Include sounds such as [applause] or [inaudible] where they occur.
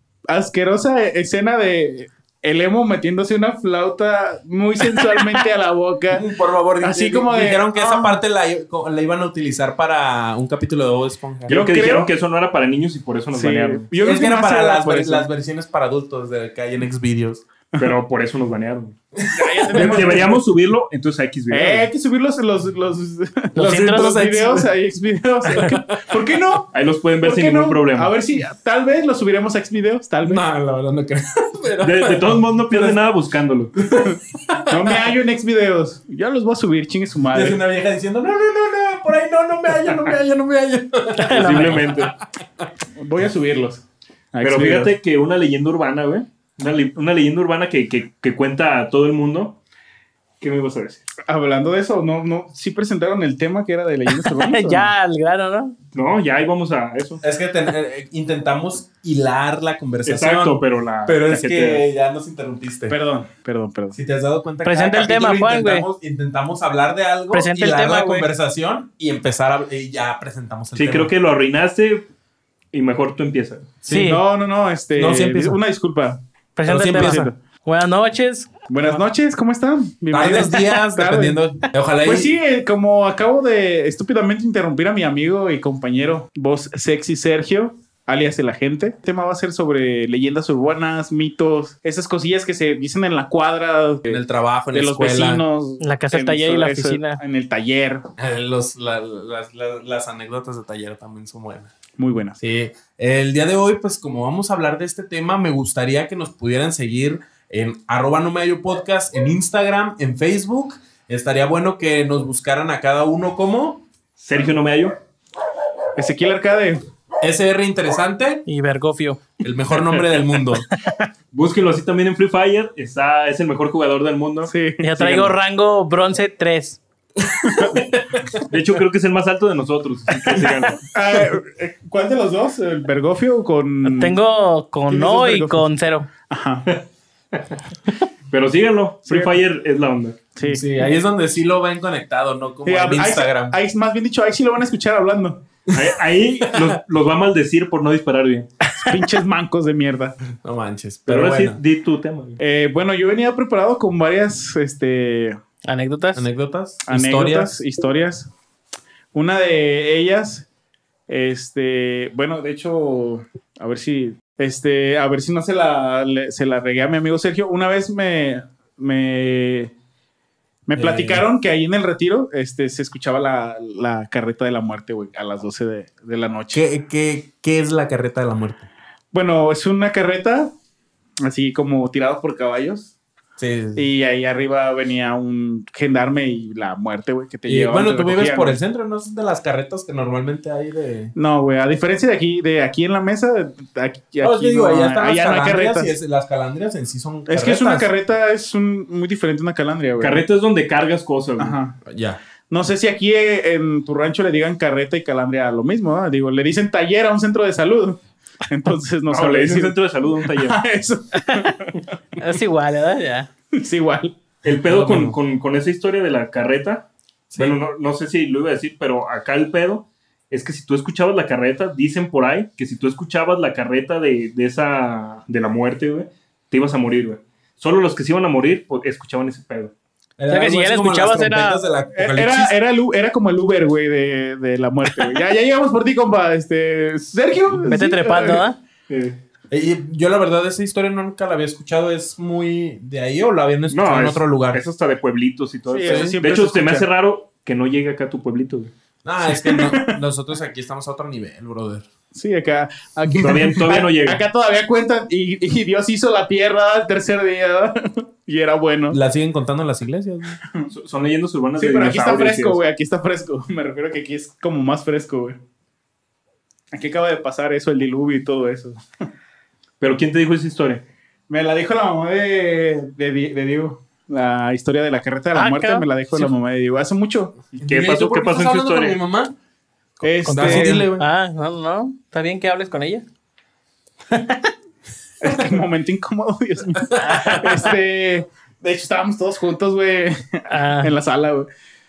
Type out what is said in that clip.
asquerosa e- escena de el emo metiéndose una flauta muy sensualmente a la [laughs] boca. Por favor, Así di- di- como de, dijeron que esa ah. parte la, i- co- la iban a utilizar para un capítulo de Bob Esponja. Creo Yo que creo- dijeron que eso no era para niños y por eso nos Sí. banearon. Yo creo es que era más para era las, por ver- eso. las versiones para adultos de que hay en Xvideos. Pero por eso [laughs] nos banearon. Ya tenemos- Deberíamos subirlo entonces a X Eh, hay video. que subir los, los, los, los, intros. los videos ahí, Xvideos. ¿Por qué no? Ahí los pueden ver ¿Por sin qué ningún no? problema. A ver si tal vez los subiremos a Xvideos, tal vez. No, No, la verdad no creo. Pero- De, de todos modos, [laughs] no pierden nada buscándolo. me hallo en Xvideos. Yo los voy a subir, chingue su Y [laughs] es madre. una vieja diciendo, no, no, no, no, por ahí no, no me hallo, no me hallo, no me hallo. [laughs] Posiblemente. Voy a subirlos. a Pero Xvideos. fíjate que una leyenda urbana, güey. Una, le- una leyenda urbana que, que- que cuenta a todo el mundo. ¿Qué me ibas a decir? Hablando de eso, no, no, sí presentaron el tema que era de leyendas urbanas. o ya, al grano, ¿no? No, ya íbamos a eso. Es que ten- eh, intentamos hilar la conversación. Exacto, pero Ah, la. Pero la es te- que ya nos interrumpiste. no? Perdón, perdón, perdón. Si te has dado cuenta, Presenta cada el tema, capítulo Juan, güey. intentamos, intentamos hablar de algo, Presenta el hilar tema, la güey. conversación y empezar a, y ya presentamos el Sí, tema. creo que lo arruinaste y mejor tú empiezas. Sí. No, no, no, este. No, sí empieza. una disculpa. Presenta el Pero tema. sí empieza. Buenas noches. Buenas noches, ¿cómo están? varios [laughs] días, Tarde. dependiendo. Ojalá y- Pues sí, eh, como acabo de estúpidamente interrumpir a mi amigo y compañero, voz sexy Sergio, alias el agente. El tema va a ser sobre leyendas urbanas, mitos, esas cosillas que se dicen en la cuadra de, en el trabajo, en de la los escuela, vecinos. En la casa del taller y eso- la eso- oficina. En el taller. eh, los- la- las, las- las anécdotas de taller también son buenas. Muy buenas. Sí, el día de hoy, pues como vamos a hablar de este tema, me gustaría que nos pudieran seguir en arroba no me hallo podcast, en Instagram, en Facebook. Estaría bueno que nos buscaran a cada uno como Sergio no me hallo. Ezequiel Arcade. SR Interesante, Y Bergofio. el mejor nombre del mundo. Búsquenlo así también en Free Fire. Está, es el mejor jugador del mundo. Sí. Ya traigo Síganlo. rango bronce 3. De hecho, creo que es el más alto de nosotros. así [laughs] que síganlo. Ah, eh, ¿Cuál de los dos? ¿El Bergofio con.? Tengo con Mm. ¿Quién es no el y Bergofio? con cero. Ajá. Pero síganlo. Free Sí. Fire es la onda. [laughs] Sí. Sí, ahí es donde sí lo ven conectado, ¿no? Como Sí, en ahí- Instagram. ahí- más bien dicho, ahí sí lo van a escuchar hablando. Ahí, ahí los, los va a maldecir por no disparar bien. Pinches mancos de mierda. No manches, Pero, pero, ahora bueno. sí, di tu tema. güey. Eh, bueno, yo venía preparado con varias este, ¿Anécdotas? ¿Anécdotas? anécdotas, ¿Historias? historias. Una de ellas, este, bueno, de hecho, a ver si, este, a ver si no se la, le- se la regué a mi amigo Sergio. Una vez me, me, me Eh. platicaron que ahí en el retiro, este, se escuchaba la, la carreta de la muerte, güey, a las 12 de, de la noche. ¿Qué, qué, qué es la carreta de la muerte? Bueno, es una carreta, así como tirados por caballos. Sí. sí, sí. Y ahí arriba venía un gendarme y la muerte, güey, que te Y, llevaba. bueno, tú vives por el centro, ¿no? Es de las carretas que normalmente hay de... No, güey, a diferencia de aquí, de aquí en la mesa, de- aquí, No, aquí te Oh, digo, no, allá están allá no las hay calandrias carretas. y Es, es- las calandrias en sí son que es una carreta, es un, muy diferente a una calandria, güey. Carreta es donde cargas cosas. güey. Ajá. Ya. No sé si aquí eh, en tu rancho le digan carreta y calandria a lo mismo, ¿no? Digo, le dicen taller a un centro de salud. [laughs] Entonces no, No, sabría le dicen decir. centro de salud a [laughs] un taller. Eso Es igual, ¿verdad? Ya. es igual. El Es pedo Ah, lo con, mismo. con- con esa historia de la carreta, Sí. bueno, no, no sé si lo iba a decir, pero acá el pedo es que si tú escuchabas la carreta, dicen por ahí que si tú escuchabas la carreta de, de esa, de la muerte, güey, te ibas a morir, güey. Solo los que se iban a morir pues, escuchaban ese pedo. Era sea, que algo si ya así la como las escuchabas, era- trompetas del Era, apocalipsis. era, el U- era como el Uber, güey, de, de la muerte, güey. Ya, ya llegamos por ti, compa. Este, Sergio. Vete sí, trepando, ¿ah? Eh, Y yo la verdad esa historia nunca la había escuchado, es muy de ahí o la habían escuchado en es- otro lugar. Es hasta de pueblitos y todo. Sí, eh, eso. eso de siempre hecho, se se me hace escucha. raro que no llegue acá a tu pueblito, güey. Ah, es que no- nosotros aquí estamos a otro nivel, brother. Sí, acá. aquí- Todavía- todavía no llega. Acá todavía cuentan. Y, y Dios hizo la tierra al tercer día. [laughs] y era bueno. La siguen contando en las iglesias. güey. So- Son leyendas urbanas Sí, de pero aquí está dinosaurios y fresco, eso. güey. Aquí está fresco. [laughs] Me refiero a que aquí es como más fresco, güey. Aquí acaba de pasar eso, el diluvio y todo eso. Pero ¿quién te dijo esa historia? Me la dijo la mamá de, de, Di- de Diego. La historia de la carreta de la Ah, muerte cabrón. me la dijo la mamá de Diego. Hace mucho. ¿Y ¿Qué Dile, ¿y pasó? tú por ¿Qué pasó en estás tu hablando con historia? mi mamá? Este, Así [laughs] dile, güey. Ah, no, no. Está bien que hables con ella. Qué este momento incómodo, Dios [laughs] mío. Este, de hecho, estábamos todos juntos, güey. Ah, en la sala, güey.